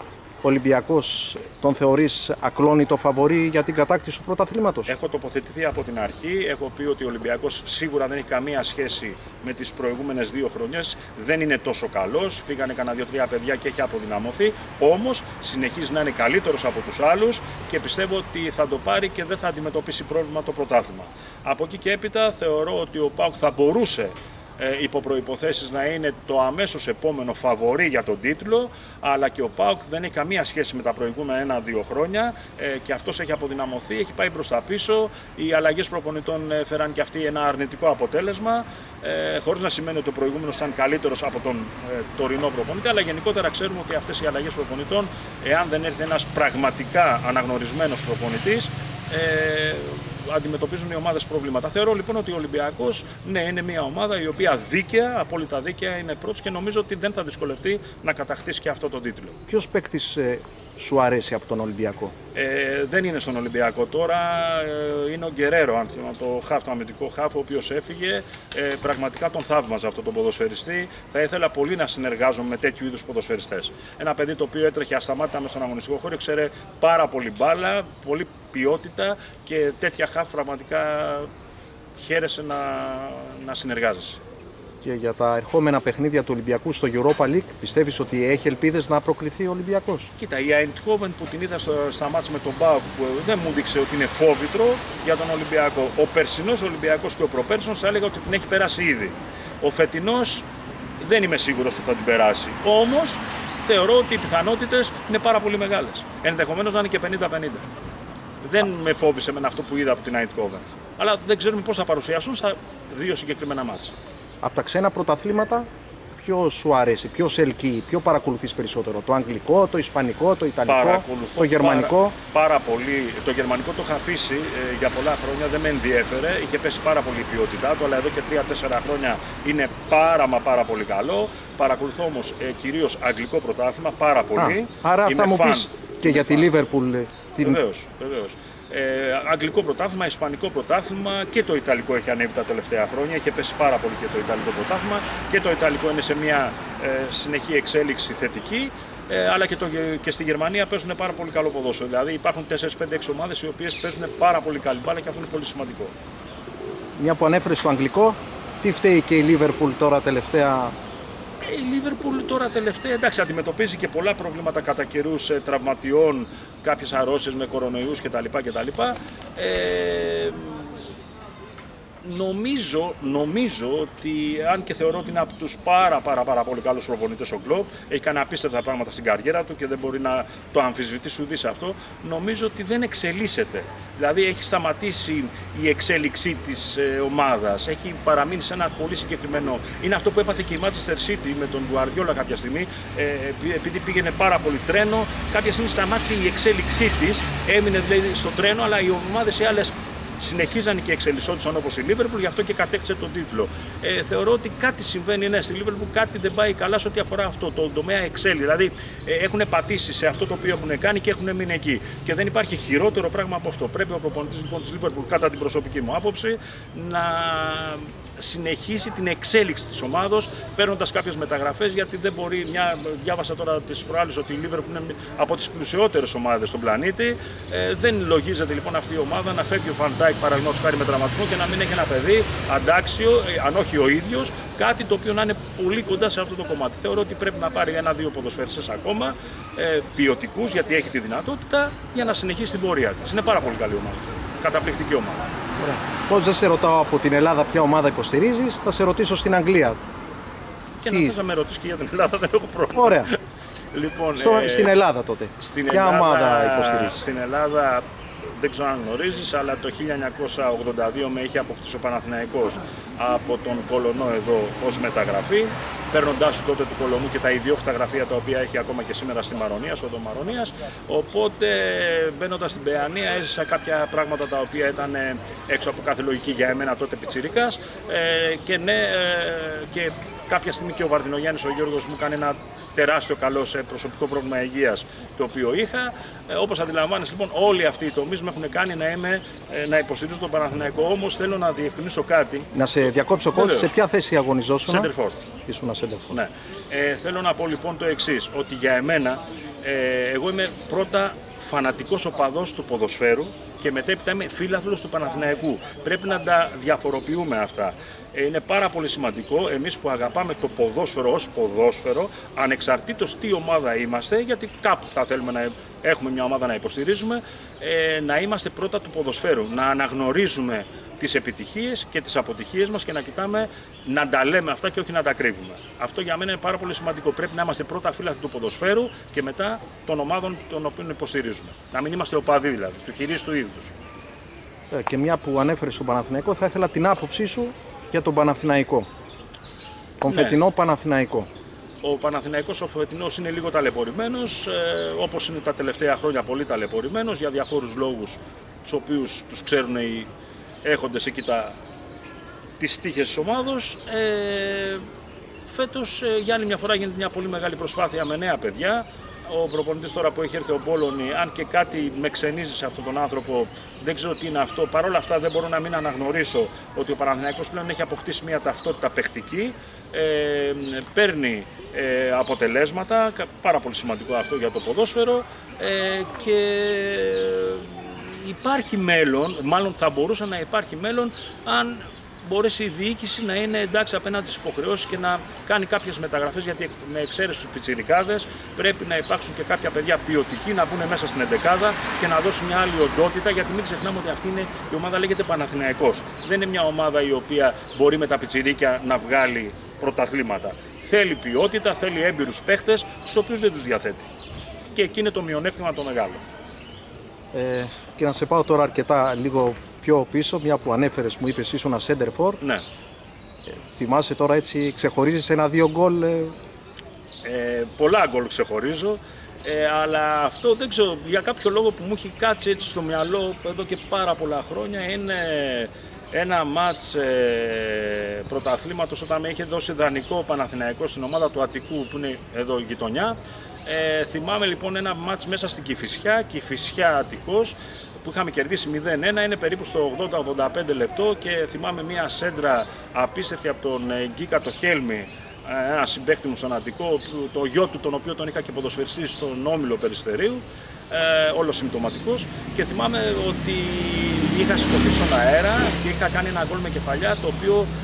Ο Ολυμπιακός τον θεωρείς ακλόνητο φαβορή για την κατάκτηση του πρωταθλήματος; Έχω τοποθετηθεί από την αρχή. Έχω πει ότι ο Ολυμπιακός σίγουρα δεν έχει καμία σχέση με τις προηγούμενες δύο χρονιές. Δεν είναι τόσο καλός. Φύγανε κανένα δύο-τρία παιδιά και έχει αποδυναμωθεί. Όμως συνεχίζει να είναι καλύτερος από τους άλλους και πιστεύω ότι θα το πάρει και δεν θα αντιμετωπίσει πρόβλημα το πρωτάθλημα. Από εκεί και έπειτα θεωρώ ότι ο Πάουκ θα μπορούσε ε, υπό προϋποθέσεις να είναι το αμέσως επόμενο φαβορή για τον τίτλο αλλά και ο ΠΑΟΚ δεν έχει καμία σχέση με τα προηγούμενα ένα-δύο χρόνια ε, και αυτός έχει αποδυναμωθεί, έχει πάει μπροστά πίσω. Οι αλλαγές προπονητών ε, φέραν και αυτοί ένα αρνητικό αποτέλεσμα ε, χωρίς να σημαίνει ότι ο προηγούμενος ήταν καλύτερος από τον ε, τωρινό προπονητή αλλά γενικότερα ξέρουμε ότι αυτές οι αλλαγές προπονητών εάν δεν έρθει ένας πραγματικά αναγνωρισμένος προπονητής ε, αντιμετωπίζουν οι ομάδες προβλήματα. Θεωρώ λοιπόν ότι ο Ολυμπιακός ναι, είναι μια ομάδα η οποία δίκαια, απόλυτα δίκαια είναι πρώτος και νομίζω ότι δεν θα δυσκολευτεί να κατακτήσει και αυτό το τίτλο. Ποιος παίκτης ε, σου αρέσει από τον Ολυμπιακό; Ε, δεν είναι στον Ολυμπιακό τώρα. Ε, είναι ο Γκερέρο, αν θυμάμαι, το χάφ, το αμυντικό χάφ, ο οποίος έφυγε. Ε, πραγματικά τον θαύμαζα αυτό τον ποδοσφαιριστή. Θα ήθελα πολύ να συνεργάζομαι με τέτοιου είδους ποδοσφαιριστές. Ένα παιδί το οποίο έτρεχε ασταμάτητα μες στον αγωνιστικό χώρο, ξέρε πάρα πολύ μπάλα, πολύ ποιότητα και τέτοια χάφ πραγματικά χαίρεσαι να, να συνεργάζεσαι και για τα ερχόμενα παιχνίδια του Ολυμπιακού στο Europa League, πιστεύεις ότι έχει ελπίδες να προκριθεί ο Ολυμπιακός; Κοίτα, η Eindhoven που την είδα στο, στα μάτια με τον Μπάουκ που δεν μου δείξε ότι είναι φόβητρο για τον Ολυμπιακό. Ο περσινός Ολυμπιακός και ο προπέρσινος θα έλεγα ότι την έχει περάσει ήδη. Ο φετινός δεν είμαι σίγουρος ότι θα την περάσει. Όμως θεωρώ ότι οι πιθανότητες είναι πάρα πολύ μεγάλες. Ενδεχομένως να είναι και 50-50. Δεν με φόβησε με αυτό που είδα από την Eindhoven. Αλλά δεν ξέρουμε πώς θα παρουσιάσουν στα δύο συγκεκριμένα μάτια από τα ξένα πρωταθλήματα ποιο σου αρέσει, ποιο σε ελκύει, ποιο παρακολουθείς περισσότερο, το αγγλικό, το ισπανικό, το ιταλικό, το γερμανικό; Πάρα, πάρα, πολύ. Το γερμανικό το είχα αφήσει ε, για πολλά χρόνια, δεν με ενδιέφερε. Είχε πέσει πάρα πολύ η ποιότητά του, αλλά εδώ και 3-4 χρόνια είναι πάρα μα πάρα πολύ καλό. Παρακολουθώ όμως ε, κυρίως αγγλικό πρωτάθλημα πάρα πολύ. Α, άρα θα μου πεις και για τη Λίβερπουλ. Την... Βεβαίως, ε, αγγλικό πρωτάθλημα, ισπανικό πρωτάθλημα και το ιταλικό έχει ανέβει τα τελευταία χρόνια. Έχει πέσει πάρα πολύ και το ιταλικό πρωτάθλημα και το ιταλικό είναι σε μια ε, συνεχή εξέλιξη θετική. Ε, αλλά και, το, και στη Γερμανία παίζουν πάρα πολύ καλό ποδόσφαιρο. Δηλαδή υπάρχουν 4-5-6 ομάδες οι οποίες παίζουν πάρα πολύ καλή μπάλα και αυτό είναι πολύ σημαντικό. Μια που ανέφερες στο αγγλικό, τι φταίει και η Λίβερπουλ τώρα τελευταία; Ε, η Λίβερπουλ τώρα τελευταία εντάξει, αντιμετωπίζει και πολλά προβλήματα κατά καιρούς ε, τραυματιών, κάποιες αρρώσεις με κορονοϊούς κτλ. κτλ. Ε, Νομίζω, νομίζω ότι αν και θεωρώ ότι είναι από τους πάρα πάρα πάρα πολύ καλούς προπονητές ο Κλόπ, έχει κάνει απίστευτα πράγματα στην καριέρα του και δεν μπορεί να το αμφισβητήσει ουδής αυτό, νομίζω ότι δεν εξελίσσεται. Δηλαδή έχει σταματήσει η εξέλιξή της ε, ομάδας, έχει παραμείνει σε ένα πολύ συγκεκριμένο... Είναι αυτό που έπαθε και η Manchester City με τον Guardiola κάποια στιγμή, ε, επειδή πήγαινε πάρα πολύ τρένο, κάποια στιγμή σταμάτησε η εξέλιξή της, έμεινε δηλαδή στο τρένο, αλλά οι ομάδες οι άλλες συνεχίζαν και εξελισσόντουσαν όπως η Λίβερπουλ, γι' αυτό και κατέκτησε τον τίτλο. Ε, θεωρώ ότι κάτι συμβαίνει ναι, στη Λίβερπουλ, κάτι δεν πάει καλά σε ό,τι αφορά αυτό το τομέα εξέλι. Δηλαδή ε, έχουν πατήσει σε αυτό το οποίο έχουν κάνει και έχουν μείνει εκεί. Και δεν υπάρχει χειρότερο πράγμα από αυτό. Πρέπει ο προπονητής λοιπόν, της Λίβερπουλ, κατά την προσωπική μου άποψη, να συνεχίσει την εξέλιξη της ομάδα παίρνοντας κάποιες μεταγραφές γιατί δεν μπορεί. Μια, διάβασα τώρα τις προάλλες ότι η Λίβερπουλ είναι από τις πλουσιότερες ομάδες στον πλανήτη. Ε, δεν λογίζεται λοιπόν αυτή η ομάδα να φεύγει ο Φαντάικ παραδείγματο χάρη με τραυματισμό και να μην έχει ένα παιδί αντάξιο, ε, αν όχι ο ίδιος, κάτι το οποίο να είναι πολύ κοντά σε αυτό το κομμάτι. Θεωρώ ότι πρέπει να πάρει ένα-δύο ποδοσφαιριστές ακόμα ε, ποιοτικούς γιατί έχει τη δυνατότητα για να συνεχίσει την πορεία της. Είναι πάρα πολύ καλή ομάδα. Καταπληκτική ομάδα. Πώς δεν σε ρωτάω από την Ελλάδα ποια ομάδα υποστηρίζεις, θα σε ρωτήσω στην Αγγλία. Και Τι... να θες να με ρωτήσεις και για την Ελλάδα, δεν έχω πρόβλημα. Ωραία. Λοιπόν, ε, στην Ελλάδα τότε. Στην ποια Ελλάδα, ομάδα υποστηρίζεις; Στην Ελλάδα δεν ξέρω αν γνωρίζεις, αλλά το 1982 με είχε αποκτήσει ο Παναθηναϊκός από τον Κολονό εδώ ως μεταγραφή, παίρνοντάς του τότε του Κολονού και τα ιδιόχτα γραφεία τα οποία έχει ακόμα και σήμερα στη Μαρονία, στο Μαρονίας. Οπότε μπαίνοντας στην Παιανία έζησα κάποια πράγματα τα οποία ήταν έξω από κάθε λογική για εμένα τότε πιτσιρικάς. Ε, και ναι, ε, και κάποια στιγμή και ο Βαρδινογιάννης, ο Γιώργος μου κάνει ένα τεράστιο καλό σε προσωπικό πρόβλημα υγείας το οποίο είχα. Ε, Όπως αντιλαμβάνεσαι, λοιπόν, όλοι αυτοί οι τομείς με έχουν κάνει να, είμαι, ε, να υποστηρίζω τον Παναθηναϊκό. Όμως θέλω να διευκρινίσω κάτι. Να σε διακόψω κόμμα, σε ποια θέση αγωνιζόσουν. Σέντερφορ. Ήσουν Σέντερφορ. Ναι. Ε, θέλω να πω λοιπόν το εξής, ότι για εμένα, ε, εγώ είμαι πρώτα φανατικός οπαδός του ποδοσφαίρου και μετέπειτα είμαι φίλαθλος του Παναθηναϊκού. Πρέπει να τα διαφοροποιούμε αυτά. Ε, είναι πάρα πολύ σημαντικό εμείς που αγαπάμε το ποδόσφαιρο ως ποδόσφαιρο, ανεξαρτήτως τι ομάδα είμαστε, γιατί κάπου θα θέλουμε να έχουμε μια ομάδα να υποστηρίζουμε, ε, να είμαστε πρώτα του ποδοσφαίρου, να αναγνωρίζουμε τις επιτυχίες και τις αποτυχίες μας και να κοιτάμε να τα λέμε αυτά και όχι να τα κρύβουμε. Αυτό για μένα είναι πάρα πολύ σημαντικό. Πρέπει να είμαστε πρώτα φίλαθλοι του ποδοσφαίρου και μετά των ομάδων των οποίων υποστηρίζουμε. Να μην είμαστε οπαδοί δηλαδή, του χειρίστου ίδιου. Ε, και μια που ανέφερες στον Παναθηναϊκό, θα ήθελα την άποψή σου για τον Παναθηναϊκό. Τον ναι. φετινό Παναθηναϊκό. Ο Παναθηναϊκός ο φετινός είναι λίγο ταλαιπωρημένος, ε, όπως είναι τα τελευταία χρόνια πολύ ταλαιπωρημένος για διαφόρους λόγους τους οποίους τους ξέρουν οι έχοντες εκεί τα, τις τύχες της ομάδος. Ε, φέτος ε, για άλλη μια φορά γίνεται μια πολύ μεγάλη προσπάθεια με νέα παιδιά ο προπονητής τώρα που έχει έρθει ο Πόλωνη, αν και κάτι με ξενίζει σε αυτόν τον άνθρωπο, δεν ξέρω τι είναι αυτό. Παρ' όλα αυτά δεν μπορώ να μην αναγνωρίσω ότι ο Παναθηναϊκός πλέον έχει αποκτήσει μια ταυτότητα παιχτική. Ε, παίρνει ε, αποτελέσματα, πάρα πολύ σημαντικό αυτό για το ποδόσφαιρο ε, και υπάρχει μέλλον, μάλλον θα μπορούσε να υπάρχει μέλλον αν μπορέσει η διοίκηση να είναι εντάξει απέναντι στις υποχρεώσεις και να κάνει κάποιες μεταγραφές. Γιατί με εξαίρεση του πιτσιρικάδες πρέπει να υπάρξουν και κάποια παιδιά ποιοτικοί να μπουν μέσα στην 11 και να δώσουν μια άλλη οντότητα. Γιατί μην ξεχνάμε ότι αυτή είναι η ομάδα λέγεται Παναθηναϊκός. Δεν είναι μια ομάδα η οποία μπορεί με τα πιτσιρίκια να βγάλει πρωταθλήματα. Θέλει ποιότητα, θέλει έμπειρους παίχτες, τους οποίους δεν τους διαθέτει. Και εκεί είναι το μειονέκτημα το μεγάλο. Ε, και να σε πάω τώρα αρκετά λίγο πιο πίσω, μια που ανέφερες, μου είπες ήσουν ένα center for. Ναι. Ε, θυμάσαι τώρα έτσι, ξεχωρίζεις ένα-δύο γκολ. Ε... Ε, πολλά γκολ ξεχωρίζω. Ε, αλλά αυτό δεν ξέρω, για κάποιο λόγο που μου έχει κάτσει έτσι στο μυαλό εδώ και πάρα πολλά χρόνια είναι ένα μάτς ε, πρωταθλήματος όταν με είχε δώσει δανεικό ο Παναθηναϊκός στην ομάδα του Αττικού που είναι εδώ η γειτονιά. Ε, θυμάμαι λοιπόν ένα μάτς μέσα στην Κηφισιά, Κηφισιά Αττικός, που είχαμε κερδίσει 0-1 είναι περίπου στο 80-85 λεπτό και θυμάμαι μια σέντρα απίστευτη από τον ε, Γκίκα το Χέλμι ε, ένα συμπέχτη μου στον Αττικό, το γιο του τον οποίο τον είχα και ποδοσφαιριστή στον Όμιλο Περιστερίου ε, όλος συμπτωματικός και θυμάμαι ότι είχα σηκωθεί στον αέρα και είχα κάνει ένα γκολ με κεφαλιά το οποίο